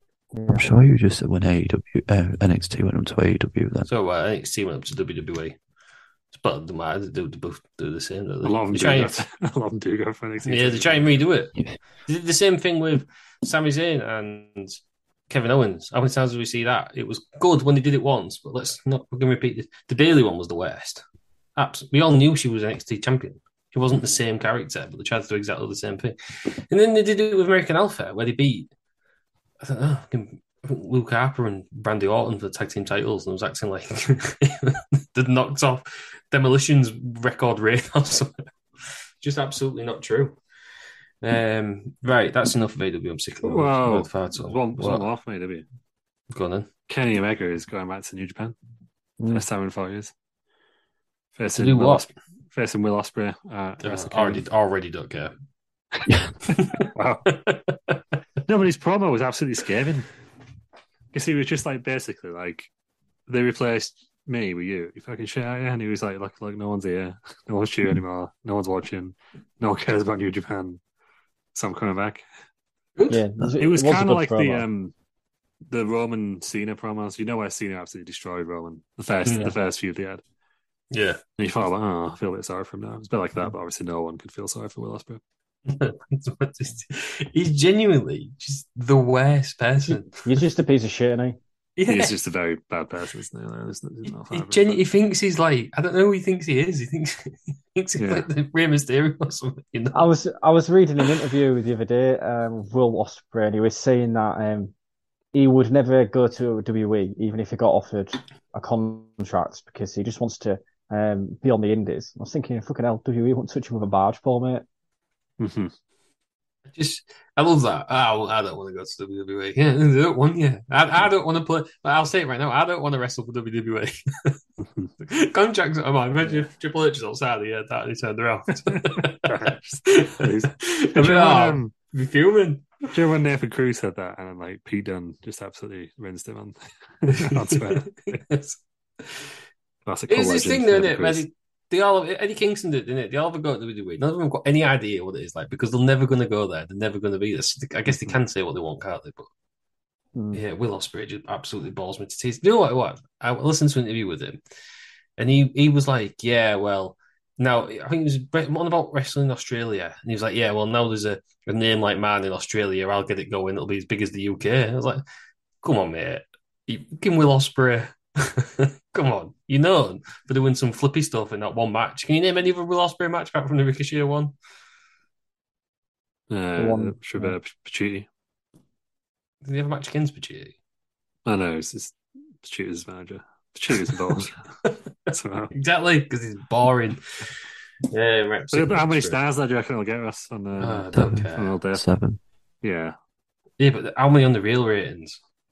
I'm sure you just said when AEW, uh, NXT went up to AEW then. So uh, NXT went up to WWE. It's better than matter. They do, they both do the same. Don't A they? lot of them They do try go. and- For, a lot of them do go for NXT. yeah, they try and redo it. Yeah. They did the same thing with Sami Zayn and Kevin Owens. How many times did we see that? It was good when they did it once, but let's not we're gonna repeat this. The Bailey one was the worst. Abs- we all knew she was NXT champion. She wasn't the same character, but they tried to do exactly the same thing. And then they did it with American Alpha, where they beat I don't know, fucking- I think Luke Harper and Brandy Orton for the tag team titles, and I was acting like they'd knocked off Demolition's record rate or something. Just absolutely not true. Um, right, that's enough of AW. I'm sick of it. Wow. I've had There's some. One, there's What? one off me, W. Go on then. Kenny Omega is going back to New Japan. First time in four years. First Mm. do Will what? Os- first in Will Ospreay. Uh, Wrestle Kingdom. already, already don't care. Wow. No, but his promo was absolutely scathing. Because he was just like basically like they replaced me with you. You fucking shit out here. And he was like, look, look, no one's here. No one's here anymore. No one's watching. No one cares about New Japan. So I'm coming back. yeah, It was, a kind good of like the promo. um the Roman Cena promos. You know where Cena absolutely destroyed Roman the first Yeah. the first few they had. yeah. And you thought, oh, I feel a bit sorry for him now. It's a bit like that, but obviously no one could feel sorry for Will Ospreay. He's genuinely just the worst person. He's just a piece of shit, and Yeah. He's just a very bad person, isn't he? Like, there's- there's He, no he fibre, genu- but- he thinks he's like I don't know who he thinks he is. He thinks he thinks he's Yeah. like the Rey Mysterio or something. You know? I was I was reading an interview the other day um, with Will Ospreay, and he was saying that um, he would never go to WWE even if he got offered a contract because he just wants to um, be on the Indies. I was thinking, fucking hell, WWE won't touch him with a barge pole, mate. Mhm. Just I love that. Oh, I don't want to E. go to WWE. Yeah, they don't want you. I, I don't want to play. But I'll say it right now. I don't want to wrestle for WWE. Contracts am I? Imagine if Triple H is outside. Yeah, that he turned around. Do you, know when, I'm um, human. do you know when Nathan Cruz said that and like Pete Dunne just absolutely rinsed him on, on Twitter? Classic It's Paul this Legend, thing, though, isn't Nathan it? Where Cruz. they, they all Eddie Kingston did, didn't it? They all have got to WWE. None of them have got any idea what it is like because they're never going to go there. They're never going to be there. So they- I guess they can say what they want, can't they? But Mm. yeah, Will Ospreay just absolutely balls me to tears. You know what? What I listened to an interview with him, and he he was like, "Yeah, well, now I think it was bre- one about wrestling in Australia, and he was like, "Yeah, well, now there's a, a name like mine in Australia. I'll get it going. It'll be as big as the UK." I was like, "Come on, mate, you can Will Ospreay." Come on, you know him for doing some flippy stuff in that one match. Can you name any other Will Ospreay match apart from the Ricochet one? Uh, The one- Trevor Pachuti. Did he have a match against Pachuti? I know, it's just Pachuti's manager. Pachuti's involved. Somehow. Exactly, because he's boring. Yeah, right. So how many True. stars do you reckon it'll get us on the Ah, I don't Seven. care. on Old Death? Seven. Yeah, Yeah, but how many on the real ratings?